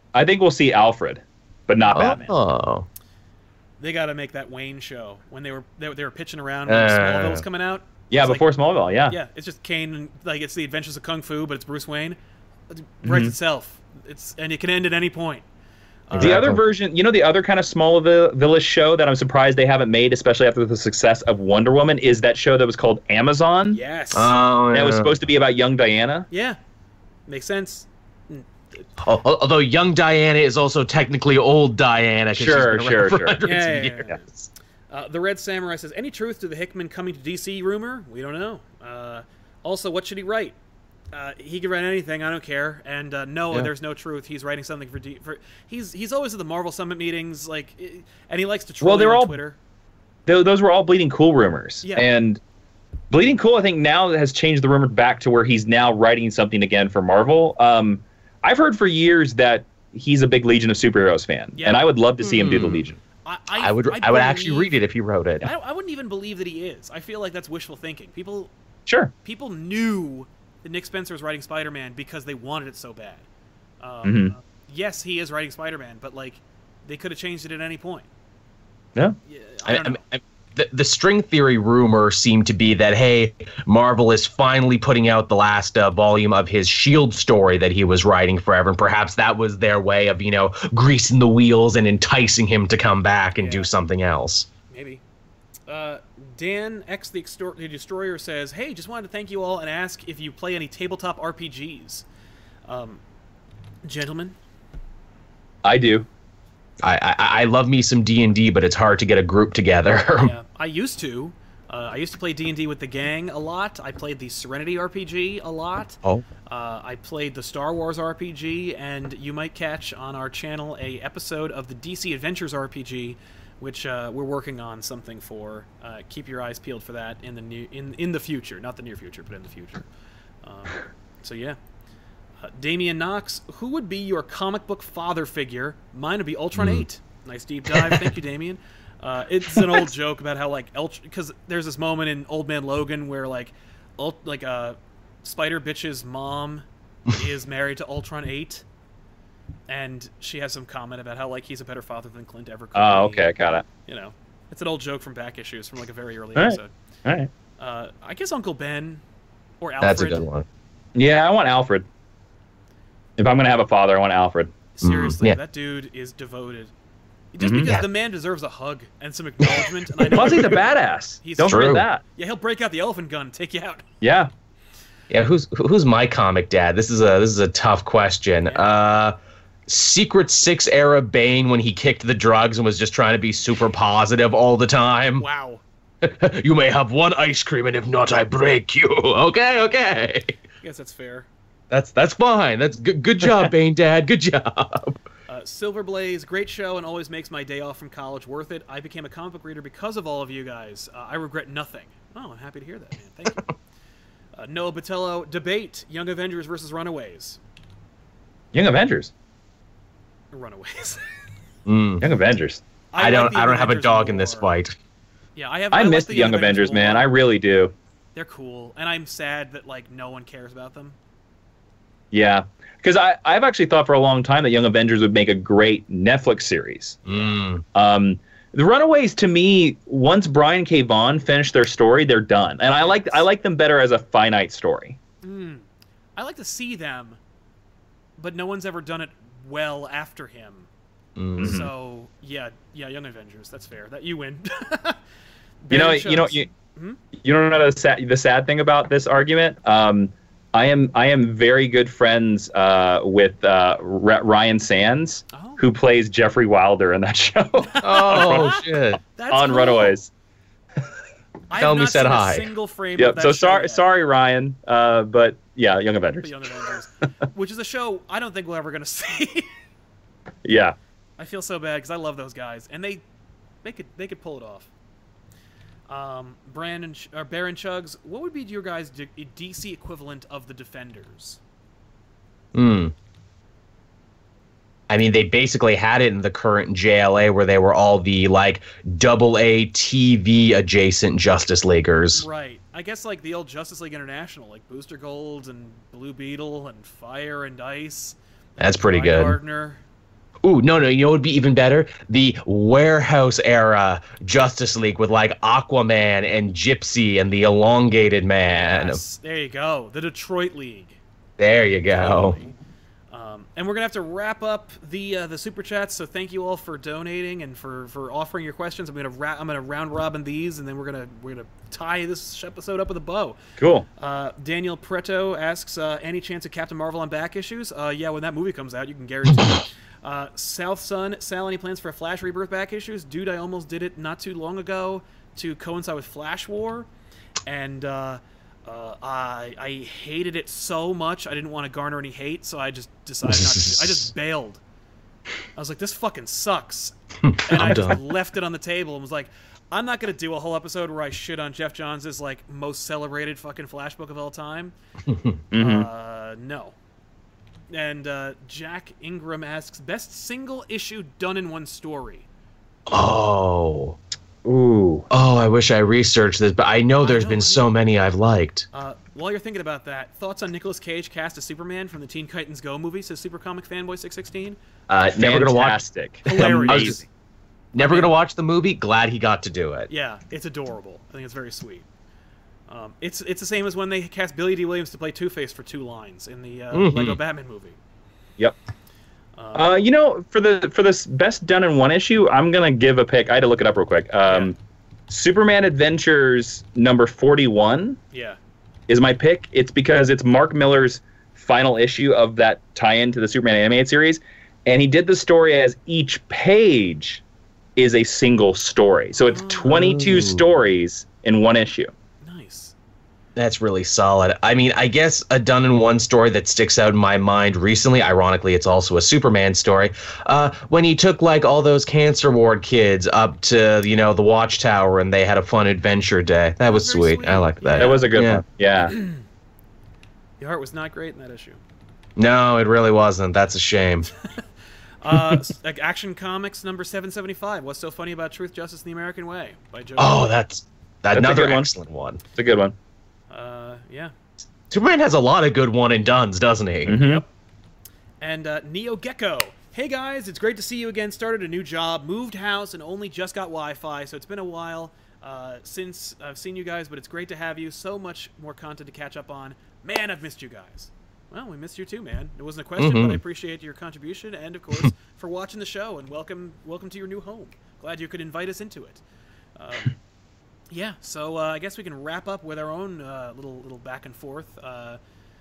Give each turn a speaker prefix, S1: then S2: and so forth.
S1: I think we'll see Alfred, but not Batman.
S2: Oh.
S3: They got to make that Wayne show when they were they, were- they were pitching around when
S2: Uh.
S3: Smallville was coming out.
S1: Yeah,
S3: It's like-
S1: before Smallville. Yeah.
S3: Yeah, it's just Kane and like it's the Adventures of Kung Fu, but it's Bruce Wayne. It
S1: Mm-hmm.
S3: writes itself. It's and it can end at any point. Uh,
S1: The other version, you know, the other kind of Smallville show that I'm surprised they haven't made, especially after the success of Wonder Woman, is that show that was called Amazon.
S3: Yes.
S2: Oh,
S1: That was supposed to be about young Diana.
S3: yeah. Makes sense.
S2: Al- al- Although young Diana is also technically old Diana.
S1: Sure, sure, sure.
S3: Yeah, yeah, yeah, yeah. Uh, the Red Samurai says, "Any truth to the Hickman coming to DC rumor? We don't know. Uh, also, what should he write? Uh, he could write anything. I don't care. And uh, no,
S2: Yeah.
S3: there's no truth. He's writing something for, D- for. He's he's always at the Marvel Summit meetings, like, and he likes to troll
S1: Well, they're
S3: on
S1: all-
S3: Twitter.
S1: Th- those were all Bleeding Cool rumors.
S3: Yeah.
S1: And Bleeding Cool, I think now has changed the rumor back to where he's now writing something again for Marvel. Um, I've heard for years that he's a big Legion of Superheroes fan,
S3: Yeah.
S1: and I would love to see him do the
S2: Hmm.
S1: Legion.
S3: I,
S2: I would I, would actually read it if he wrote it.
S3: I, I wouldn't even believe that he is. I feel like that's wishful thinking. People
S1: Sure.
S3: people knew that Nick Spencer was writing Spider-Man because they wanted it so bad. Um,
S1: Mhm.
S3: Yes, he is writing Spider-Man, but like they could have changed it at any point.
S1: Yeah.
S3: Yeah, I
S2: I,
S3: don't
S2: I,
S3: know.
S2: I, the, the string theory rumor seemed to be that hey, Marvel is finally putting out the last uh, volume of his Shield story that he was writing forever, and perhaps that was their way of you know greasing the wheels and enticing him to come back and
S3: Yeah.
S2: do something else.
S3: Maybe. Uh, Dan X the, Extor- the Destroyer says, "Hey, just wanted to thank you all and ask if you play any tabletop RPGs." Um, gentlemen,
S1: I do.
S2: I, I I love me some D and D, but it's hard to get a group together.
S3: yeah, I used to. Uh, I used to play D and D with the gang a lot. I played the Serenity RPG a lot.
S2: oh,
S3: Uh, I played the Star Wars RPG, and you might catch on our channel a episode of the DC Adventures RPG, which uh, we're working on something for. Uh, keep your eyes peeled for that in the new in in the future, not the near future, but in the future. Um, so yeah. Uh, Damian Knox, who would be your comic book father figure? Mine would be Ultron 8. Nice deep dive. Thank you, Damian. Uh, it's an old joke about how like Ult because there's this moment in Old Man Logan where like Ult- like uh, Spider Bitch's mom is married to Ultron 8 and she has some comment about how like he's a better father than Clint ever could
S1: Oh,
S3: be.
S1: okay, I got it.
S3: You know. It's an old joke from back issues from like a very early
S1: All right.
S3: episode.
S1: All right.
S3: Uh, I guess Uncle Ben or Alfred.
S2: that's a good one.
S1: Yeah, I want Alfred. If I'm gonna have a father, I want Alfred.
S3: Seriously,
S2: yeah.
S3: that dude is devoted. Just
S1: Mhm.
S3: because
S2: Yeah.
S3: the man deserves a hug and some acknowledgement. and I know
S1: Plus, he's a badass.
S3: He's
S1: Don't
S2: true.
S1: forget that.
S3: Yeah, he'll break out the elephant gun, and take you out.
S1: Yeah.
S2: Yeah, who's who's my comic dad? This is a this is a tough question. Uh Secret Six era Bane when he kicked the drugs and was just trying to be super positive all the time.
S3: Wow.
S2: you may have one ice cream, and if not, I break you. Okay, okay.
S3: I guess that's fair.
S2: That's that's fine. That's good. Good job, Bane Dad. Good job.
S3: Uh, Silver Blaze, great show and always makes my day off from college worth it. I became a comic book reader because of all of you guys. Uh, I regret nothing. Oh, I'm happy to hear that, man. Thank you. uh, Noah Batello, debate Young Avengers versus Runaways.
S1: Young Avengers.
S3: Runaways.
S2: Mm.
S1: Young Avengers.
S2: I,
S3: like
S2: don't.
S3: the
S2: I don't have a
S3: Avengers
S2: dog in this fight.
S3: Yeah, I have.
S1: I,
S3: like
S1: miss the Young Avengers, man. I really do.
S3: They're cool, and I'm sad that like no one cares about them.
S1: Yeah. Because I, I've actually thought for a long time that Young Avengers would make a great Netflix series.
S2: Mm.
S1: Um, the Runaways, to me, once Brian K. Vaughan finished their story, they're done, and I like I like them better as a finite story.
S3: Hmm. I like to see them, but no one's ever done it well after him.
S2: Mm.
S3: So yeah, yeah, Young Avengers. That's fair. That you win.
S1: You know,
S3: Barry
S1: you know, you,
S3: Hmm?
S1: you don't know the sad, the sad thing about this argument. Um, I am I am very good friends uh, with uh, R- Ryan Sands,
S3: Oh.
S1: who plays Geoffrey Wilder in that show
S2: Oh shit.
S3: That's
S1: on
S3: cool.
S1: Runaways.
S2: Tell him we said hi.
S3: A single frame. of
S1: Yep.
S3: that
S1: So sorry,
S3: yet.
S1: sorry, Ryan. Uh, but yeah, Young
S3: The
S1: Avengers.
S3: Young Avengers, which is a show I don't think we're ever gonna see.
S1: Yeah.
S3: I feel so bad because I love those guys, and they they could they could pull it off. Um, Brandon or Baron Chugs, what would be your guys' DC equivalent of the Defenders?
S2: Hmm. I mean, they basically had it in the current JLA where they were all the like double A TV adjacent Justice Leaguers.
S3: Right. I guess like the old Justice League International, like Booster Gold and Blue Beetle and Fire and Ice.
S2: That's pretty
S3: Guy
S2: good.
S3: Gardner.
S2: Ooh, no, no, you know what would be even better? The warehouse era Justice League with like Aquaman and Gypsy and the elongated man.
S3: Yes, there you go. The Detroit League.
S2: There you go.
S3: Um, and we're gonna have to wrap up the uh, the super chats. So thank you all for donating and for, for offering your questions. I'm gonna ra- I'm gonna round robin these, and then we're gonna we're gonna tie this episode up with a bow.
S1: Cool.
S3: Uh, Daniel Preto asks, uh, any chance of Captain Marvel on back issues? Uh, yeah, when that movie comes out, you can guarantee. Uh, South Sun, Sal, any plans for a Flash Rebirth back issues? Dude, I almost did it not too long ago to coincide with Flash War, and uh, uh, I I hated it so much I didn't want to garner any hate, so I just decided not to. I just bailed. I was like, this fucking sucks, and I just
S2: done.
S3: left it on the table and was like, I'm not gonna do a whole episode where I shit on Geoff Johns' like most celebrated fucking Flash book of all time. Uh, no. And uh, Jack Ingram asks, best single issue done in one story.
S2: Oh.
S1: Ooh.
S2: Oh, I wish I researched this, but I know there's
S3: know,
S2: been
S3: I
S2: so many I've liked.
S3: Uh, while you're thinking about that, thoughts on Nicolas Cage cast as Superman from the Teen Titans Go movie? Says Super Comic Fanboy six sixteen.
S1: Uh,
S2: Never gonna watch-
S1: fantastic.
S3: Hilarious.
S1: Amazing.
S2: Never gonna watch the movie. Glad he got to do it.
S3: Yeah, it's adorable. I think it's very sweet. Um, it's it's the same as when they cast Billy Dee Williams to play Two Face for two lines in the uh,
S2: Mhm.
S3: Lego Batman movie.
S1: Yep. Uh, you know, for the for this best done in one issue, I'm gonna give a pick. I had to look it up real quick. Um, Superman Adventures number 41
S3: Yeah.
S1: is my pick. It's because it's Mark Millar's final issue of that tie-in to the Superman animated series, and he did the story as each page is a single story. So it's 22 stories in one issue.
S3: Nice.
S2: That's really solid. I mean, I guess a done in one story that sticks out in my mind recently, ironically, it's also a Superman story. Uh, when he took like all those cancer ward kids up to, you know, the watchtower and they had a fun adventure day. That was sweet.
S3: sweet.
S2: I liked that.
S1: That was a good
S2: Yeah.
S1: one. Yeah.
S3: The art was not great in that issue.
S2: No, it really wasn't. That's a shame.
S3: Uh, like Action Comics number 775. What's so funny about Truth, Justice, and the American Way by Joe.
S2: Oh,
S3: Hill.
S2: that's
S1: a
S2: another
S1: good one.
S2: excellent one.
S1: It's a good one.
S3: Uh, yeah.
S2: Superman has a lot of good one and dones, doesn't he?
S1: Mhm.
S3: And uh, Neo Gecko. Hey guys, it's great to see you again. Started a new job, moved house, and only just got Wi-Fi, so it's been a while uh, since I've seen you guys. But it's great to have you. So much more content to catch up on. Man, I've missed you guys. Well, we missed you too, man. It wasn't a question,
S2: Mhm.
S3: but I appreciate your contribution and, of course, for watching the show and welcome, welcome to your new home. Glad you could invite us into it. Um, yeah, so uh, I guess we can wrap up with our own uh, little little back and forth. Uh,